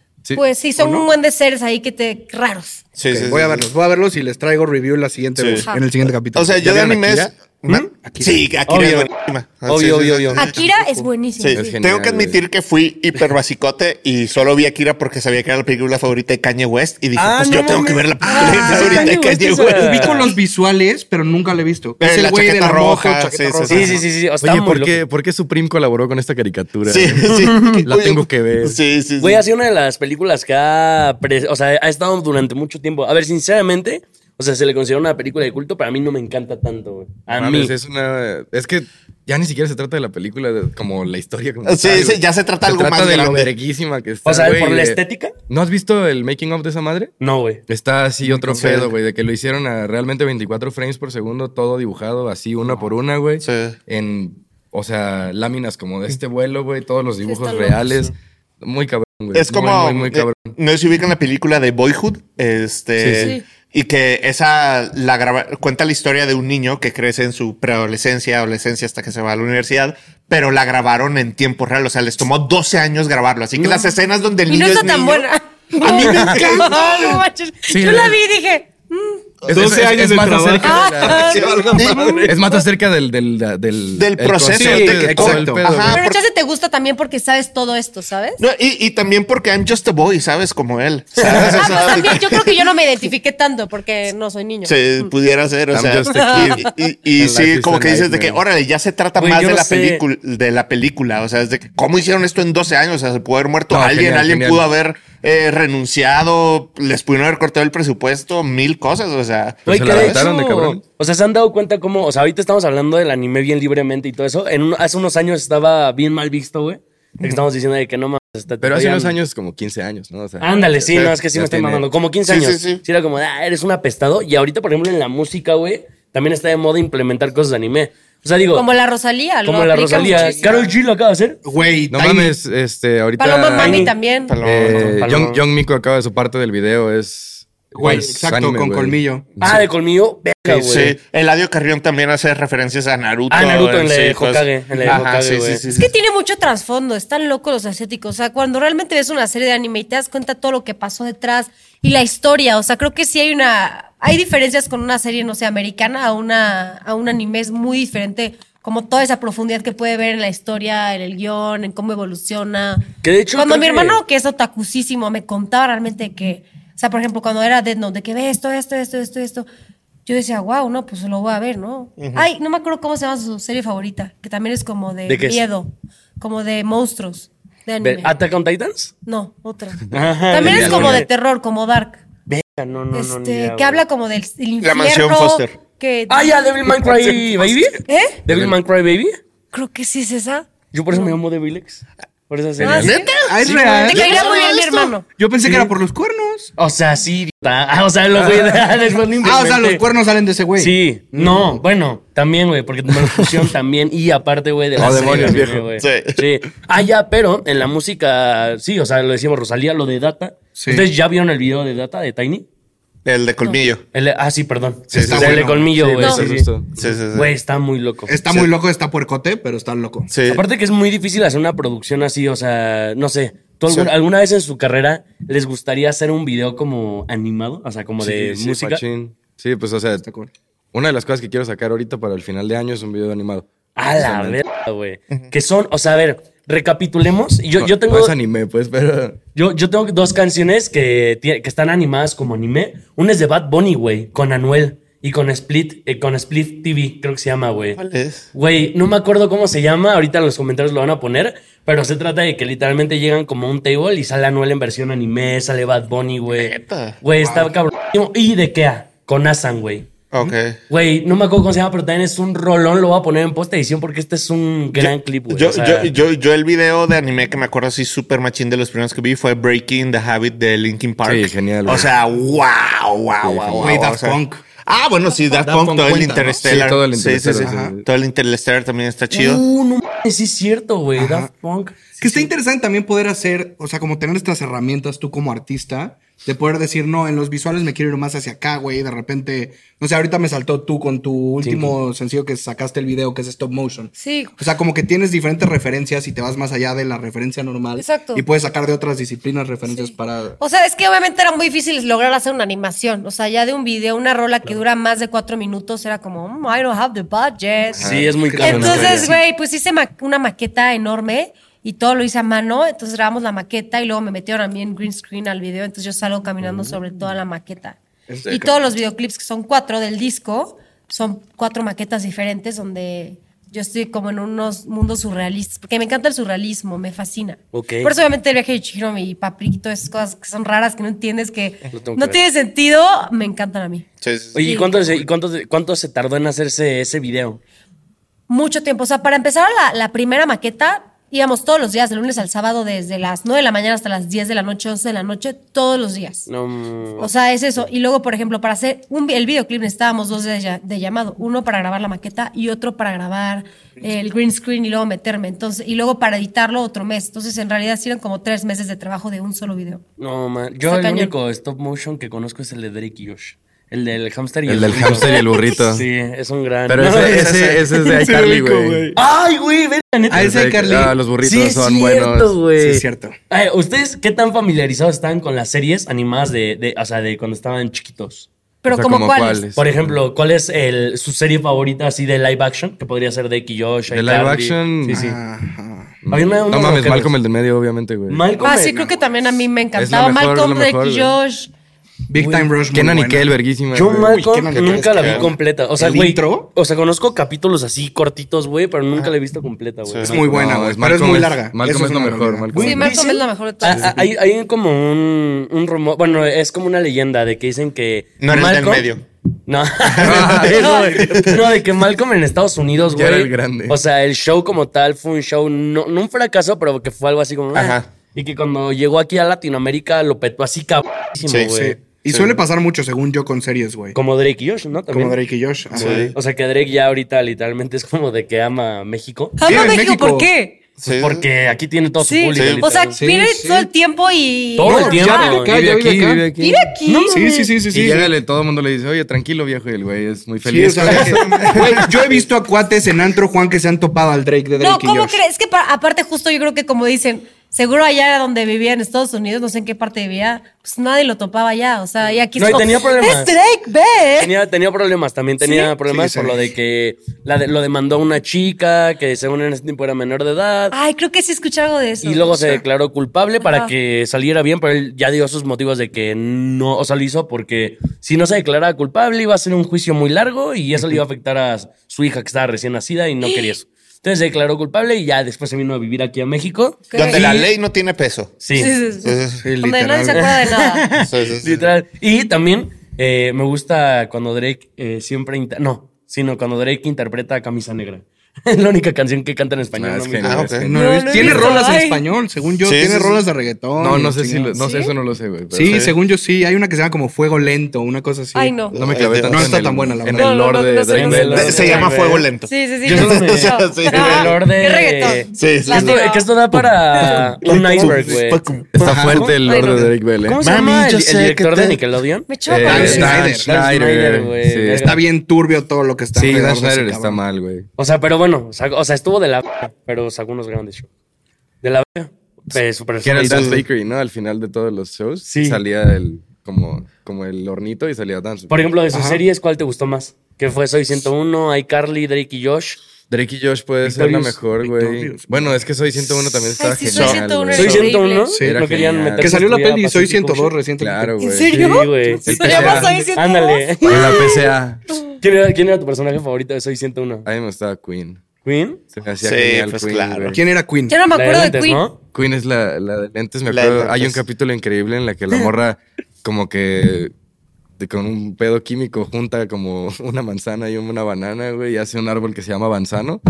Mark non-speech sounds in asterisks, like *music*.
Sí. Pues sí, son ¿O no? un buen de seres ahí que te raros. Sí, Ok, sí, sí, voy a sí. verlos, voy a verlos y les traigo review la siguiente Sí. vez, en el siguiente capítulo. O sea, ¿Ya yo de vieron animes. Akira? ma- ¿Mm? Akira. Sí, Akira es Obvio. buenísima. Ah, Obvio, sí, sí, obvio, sí. obvio. Akira es buenísimo. Sí, sí. genial, tengo que güey. admitir que fui hiper basicote y solo vi Akira porque sabía que era la película favorita de Kanye West y dije, Ah, pues no yo tengo mames. que ver la película Ah, sí, favorita de Kanye West Kanye es West. una- Pues, Ubico los visuales, pero nunca lo he visto. Eh, es el la güey de chaqueta la roja, moja, sí, sí, chaqueta roja. sí. Sí, sí, sí, sí. O está Oye, muy ¿por loco. qué, ¿por qué Supreme colaboró con esta caricatura? Sí, *laughs* sí. La Oye, tengo que ver. Sí, sí, sí. Güey, ha sido una de las películas que ha, pre- o sea, ha estado durante mucho tiempo. A ver, sinceramente, o sea, se le considera una película de culto, pero a mí no me encanta tanto, güey. A Mames, mí. es una. Es que ya ni siquiera se trata de la película, de- como la historia. Como Sí, sí, güey. ya se trata algo más de lo grande. verguísima que está. O sea, güey, eh. por de- la estética, ¿No has visto el making of de esa madre? no, güey. Está así otro cansé. pedo, güey, de que lo hicieron a realmente 24 frames por segundo, todo dibujado así una por una, güey. Sí. En, o sea, láminas como de este vuelo, güey, todos los dibujos está reales. Muy cabrón, güey. Es como. pues, Muy, muy, muy cabrón. eh, no sé si ubican la película de Boyhood. Este. Sí, sí. Y que esa la graba, cuenta la historia de un niño que crece en su preadolescencia, adolescencia hasta que se va a la universidad, pero la grabaron en tiempo real. O sea, les tomó 12 años grabarlo. Así que las escenas donde el Y niño. es no está tan niño- buena. A mí me encanta. *laughs* No, no manches. Sí, Yo la- la vi y dije, mm, Es- 12 es- es- años es de más trabajo. acerca de la- Ah, Sí, valga madre. Es más acerca del, del, del, del, Del el proceso concepto, de que- de todo el exacto. pedo, Ajá. güey. pero porque- chance te gusta también porque sabes todo esto, ¿sabes? Ah, No, y, y también porque I'm just a boy, ¿sabes? Como *laughs* él. Ah, ¿Sabes? O pues sea, también, yo creo que yo no me identifiqué tanto porque no *laughs* soy niño. se pudiera ser, o I'm sea, just a kid. y, y- y And life sí, is como a que dices de que, nightmare. órale, ya se trata Güey, más yo de no la, sé. película, de la película, o sea, es de que, ¿cómo hicieron esto en 12 años? O sea, se pudo haber muerto No, alguien, genial, alguien genial. pudo haber eh, renunciado, les pudieron haber cortado el presupuesto, mil cosas, o sea, Güey, Pero Pues se que la de aventaron de hecho, cabrón. O sea, se han dado cuenta cómo, o sea, ahorita estamos hablando del anime bien libremente y todo eso. En un- hace unos años estaba bien mal visto, güey. De que Estamos diciendo de que no mames. está- Pero hace todavía- unos años, como 15 años, ¿no? O sea, Ándale, sí, ya- no, es que sí ya me estoy tiene- mamando. Como 15 Sí, años. sí, Sí, sí. era como, ah, eres un apestado. Y ahorita, por ejemplo, en la música, güey, también está de moda implementar cosas de anime. O sea, digo, Como la Rosalía. lo como la aplica Rosalía. muchísimo. Carol G lo acaba de hacer. Güey, No Tiny- mames, este, ahorita. Paloma Mami Tiny- también. Paloma. Eh, Paloma. Young, Young Miko acaba de su parte del video, es. pues, Güey, es exacto, anime, con güey. colmillo. Ah, de colmillo, verga, güey. sí. Eladio Carrión también hace referencias a Naruto. Ah, Naruto, en la sí, de cosas- Hokage, en la de Ajá, Hokage, sí, sí, güey. sí, Es sí. que tiene mucho trasfondo, están locos los asiáticos. O sea, cuando realmente ves una serie de anime y te das cuenta todo lo que pasó detrás y la historia, o sea, creo que sí hay una. Hay diferencias con una serie, no sé, americana a, una, a un anime, es muy diferente. Como toda esa profundidad que puede ver en la historia, en el guión, en cómo evoluciona. Que de hecho, Cuando creo mi que- hermano, que es otakucísimo, me contaba realmente que. O sea, por ejemplo, cuando era Dead Note, de que ve esto, esto, esto, esto, esto. Yo decía, wow, no, pues lo voy a ver, ¿no? Ay, no me acuerdo cómo se llama su serie favorita, que también es como de, ¿De qué es? miedo, como de monstruos, de anime. Ve- ¿Attack on Titans? no, *laughs* otra. Ajá, también de- es como de- de terror, como Dark. No, no, no, este, ni idea, que güey. habla como del del infierno. mansión Foster. Que, Ah, ya, Devil Man Cry Baby. ¿Eh? Devil Man Cry Baby. Creo que sí es esa. Yo por eso me llamo Devilex. Por eso Ah, sería. ¿sí? ¿Neta? Ah, es Te real. caería muy bien mi hermano. Yo pensé que era por los cuernos. O sea, sí, idiota. Ah, O sea, lo güey. después lo Ah, o sea, los inventé. cuernos salen de ese güey. Mm. Sí, no, bueno, también, güey, porque me lo pusieron también. Y aparte, güey, de la Oh, serie, demonios, güey, viejo. güey. Sí. Sí. Ah, ya, pero en la música, sí, o sea, lo decíamos Rosalía, lo de Data. Sí. ¿Ustedes ya vieron el video de Data de Tiny? El de Colmillo. El- ah, sí, perdón. Sí, está el de bueno. Colmillo, Sí, güey. güey, sí, sí, sí. justo. Sí, sí, sí. Güey, está muy loco. Este, Está muy loco, está puercote, pero está loco. Sí. Aparte que es muy difícil hacer una producción así, o sea, no sé. ¿Tú Sí. algún- alguna vez en su carrera les gustaría hacer un video como animado? O sea, como de Sí, sí, música. machín. Sí, pues, o sea, cool. una de las cosas que quiero sacar ahorita para el final de año es un video animado. A la verga, güey. Que son, o sea, a ver, recapitulemos. Yo, No- yo tengo. No es anime, pues, pero. Yo, yo tengo dos canciones que, tie- que están animadas como anime. Una es de Bad Bunny, güey, con Anuel y con Split, eh, con Split TV, creo que se llama, güey. ¿Cuál es? Güey, no me acuerdo cómo se llama, ahorita en los comentarios lo van a poner, pero se trata de que literalmente llegan como a un table y sale Anuel en versión anime, sale Bad Bunny, güey. Neta. Güey, está cabrón. Y de Kea, con Asan, güey. Ok. ¿Mm? Güey, no me acuerdo cómo se llama, pero también es un rolón, lo voy a poner en post edición porque este es un gran Yo- clip, güey. Yo, o sea, yo, yo, yo el video de anime que me acuerdo así súper machín de los primeros que vi fue Breaking the Habit de Linkin Park. Sí, genial, O güey. sea, wow, wow, wow. Güey, wow, Daft o sea. Punk. Ah, bueno, sí, Daft, Daft Punk, Punk todo el cuenta, ¿no? Interstellar. Sí, todo el Sí, sí, sí. Interstellar, Ajá. sí. Todo el Interstellar también está chido. Uh, no mames, sí es cierto, güey. Daft Punk. Que está interesante también poder hacer, o sea, como tener estas herramientas tú como artista, de poder decir, no, en los visuales me quiero ir más hacia acá, güey. De repente, no sé, ahorita me saltó tú con tu último sencillo que sacaste el video, que es Stop Motion. Sí. O sea, como que tienes diferentes referencias y te vas más allá de la referencia normal. Exacto. Y puedes sacar de otras disciplinas referencias para. O sea, es que obviamente era muy difícil lograr hacer una animación. O sea, ya de un video, una rola que dura más de cuatro minutos, era como, "Mm, I don't have the budget. Sí, es muy caro. ¿no? Entonces, güey, pues hice ma- una maqueta enorme y todo lo hice a mano. Entonces grabamos la maqueta y luego me metieron a mí en green screen al video. Entonces yo salgo Mm. caminando sobre toda la maqueta. Y todos los videoclips, que son cuatro del disco, son cuatro maquetas diferentes donde yo estoy como en unos mundos surrealistas. Porque me encanta el surrealismo, me fascina. Ok. Por eso, obviamente, el viaje de Chihiro y Paprito, esas cosas que son raras, que no entiendes, que Lo tengo que no ver. tiene sentido, me encantan a mí. Sí, sí, sí. Oye, ¿y cuánto, se- y cuánto, cuánto se tardó en hacerse ese video? Mucho tiempo. O sea, para empezar la, la primera maqueta, íbamos todos los días, de lunes al sábado, desde las 9 de la mañana hasta las 10 de la noche, 11 de la noche, todos los días. No, mm, O sea, es eso. Y luego, por ejemplo, para hacer un, vi- el videoclip necesitábamos dos de, lla- de llamado. Uno para grabar la maqueta y otro para grabar el green screen y luego meterme. Entonces, y luego para editarlo otro mes. Entonces, en realidad, sí eran como tres meses de trabajo de un solo video. no man. Yo Está el cañón. único stop motion que conozco es el de Drake y Josh. El del hamster y El del burrito. hamster y el burrito. Sí, es un gran. Pero ese, ese, *laughs* ese es de iCarly, güey. ¡Ay, güey! ven, la neta. Ah, ese iCarly. Ah, los burritos Sí, es son cierto, buenos. güey. Sí, es cierto. Ay, ¿Ustedes qué tan familiarizados están con las series animadas de, de- o sea, de cuando estaban chiquitos? O Pero sea, como, ¿como cuáles. cuáles? Por ejemplo, ¿cuál es el, su serie favorita así de live action? Que podría ser Drake y Josh. De iCarly. live action. ah, Sí, sí. Ajá. Había una- una No mames, que- Malcolm el del medio, obviamente, güey. Malcolm Ah, el- sí, creo que también a mí me la mejor, encantaba. es la Malcolm, Drake mejor, y güey. Josh. Big Time Rush. muy Kenan y buena. Kel, verguísima. Yo güey. Malcolm qué mal que nunca tienes la que vi ver. completa. O sea, ¿El güey. intro? O sea, conozco capítulos así cortitos, güey, pero nunca la he visto completa, güey. Es muy buena, No, güey. es pero es Malcolm muy es- larga. Malcolm Eso es lo una mejor, realidad. Malcolm. Sí, Malcolm es la mejor de todas. Ah, ah, hay, hay como un, un rumor, bueno, es como una leyenda de que dicen que... No eres del Malcolm- medio. No, *laughs* no, de, no, de que Malcolm en Estados Unidos, Ya güey. era el grande. O sea, el show como tal fue un show, no, no un fracaso, pero que fue algo así como... ah, Ajá. y que cuando llegó aquí a Latinoamérica lo petó así cabrísimo, Sí, güey. Y suele pasar mucho, según yo, con series, güey. Como Drake y Josh, ¿no? También. Como Drake y Josh. Ajá. Sí. O sea, que Drake ya ahorita literalmente es como de que ama a México. Pues Sí, Amo en México, ¿por México. qué? Sí, Porque aquí tiene todo su Sí, público. Sí. o sea, literal. Sí, vive sí. todo el tiempo y... todo el No, tiempo. ya vive acá, Vive ya aquí, vive vive aquí. Mira aquí. Sí, sí, sí, sí, Y sí. llégale, todo el mundo le dice, oye, tranquilo, viejo, y el güey es muy Sí, o *laughs* feliz. Ah, sea, güey, yo he visto a cuates en antro Juan que se han topado al Drake de Drake No, y ¿cómo Josh. crees? Es que pa- aparte justo yo creo que como dicen, seguro allá donde vivía en Estados Unidos, no sé en qué parte vivía, pues nadie lo topaba allá. O sea, y aquí No, es y tenía problemas. "Es Drake, ve. Tenía, tenía problemas, también tenía problemas Sí, sí. por lo de que la de- lo demandó una chica que según en ese tiempo era menor de edad. Ay, creo que sí escuché algo de Ah, eso. Y luego se declaró culpable para Ajá. que saliera bien, pero él ya dio sus motivos de que no, o sea, lo hizo porque si no se declaraba culpable iba a ser un juicio muy largo y eso le iba a afectar a su hija que estaba recién nacida y no quería eso. Entonces se declaró culpable y ya después se vino a vivir aquí a México. Ok. Donde Sí. la ley no tiene peso. Sí. Sí, sí, sí. Sí, sí, Sí, Donde nadie se literal. acuerda de nada. sí, sí, sí. *laughs* Literal. Y también eh, me gusta cuando Drake eh, siempre. inter- No, sino cuando Drake interpreta Camisa Negra. *laughs* es la única canción que canta en español. Ah, es no me- genial, Ah, es ok. genial. No, No, es- no he tiene visto, rolas en ay. español, según yo. Sí, tiene sí, sí. rolas de reggaetón. No, y no sé si, chingada. lo- no sé, eso no lo sé, güey. pero- Sí, según yo sí. Hay una que se llama como Fuego Lento, una cosa así. Ay, no. No me clavé No tanto en está el- tan buena, la En verdad. el No, no, lore no, de no sé, no sé, Drake. no sé. Bell. ¿eh? Se llama fuego lento. Sí, sí, sí. Yo sí, solo sí, me- sí. *laughs* Sí, Ah, el orden qué de- Sí, reggaetón. sí, La sí. Esto, veo. que esto da para un iceberg, güey. Está fuerte el Ay, no. lore de Drake Bell, ¿eh? ¿Cómo se Mami, llama el, yo el sé que director de te- Nickelodeon? Me choca. Eh, Dan Schneider. Dan Schneider, Dan Schneider, güey. güey. Está bien turbio todo lo que está Sí, alrededor Dan de ese Schneider está cabrón. mal, güey. O sea, pero bueno, o sea, o sea, estuvo de la. verga, Pero sacó unos grandes shows. De la. verga, Pero super Que era el Dance Bakery, ¿no? Al final de todos los shows Sí. salía el como, como el hornito y salía Dance. Por ejemplo, de sus series, ¿cuál te gustó más? Que fue Soy 101, iCarly, Drake y Josh. Drake y Josh puede ser la Victorious. mejor, güey. Victorious. Bueno, es que Soy 101 también estaba sí, Soy genial. 101 güey. Soy Horrible. 101, Sí, no era querían genial. meter Que salió la estuviera peli Soy Pacific 102 Ocean. reciente. Claro, ¿En güey. serio? Sí, güey. ¿Se El llama PCA. Soy 102? Ándale. En la PCA. ¿Quién era, quién era tu personaje favorito de Soy 101? A mí me gustaba Queen. ¿Queen? Se me hacía Sí, genial pues Queen, claro. güey. ¿Quién era Queen? Ya no me La de acuerdo de lentes, Queen. ¿no? Queen es la, la de lentes, me La de acuerdo. Hay un lentes. capítulo increíble en la que la morra como que de- con un pedo químico junta como *laughs* una manzana y una banana, güey, y hace un árbol que se llama banzano.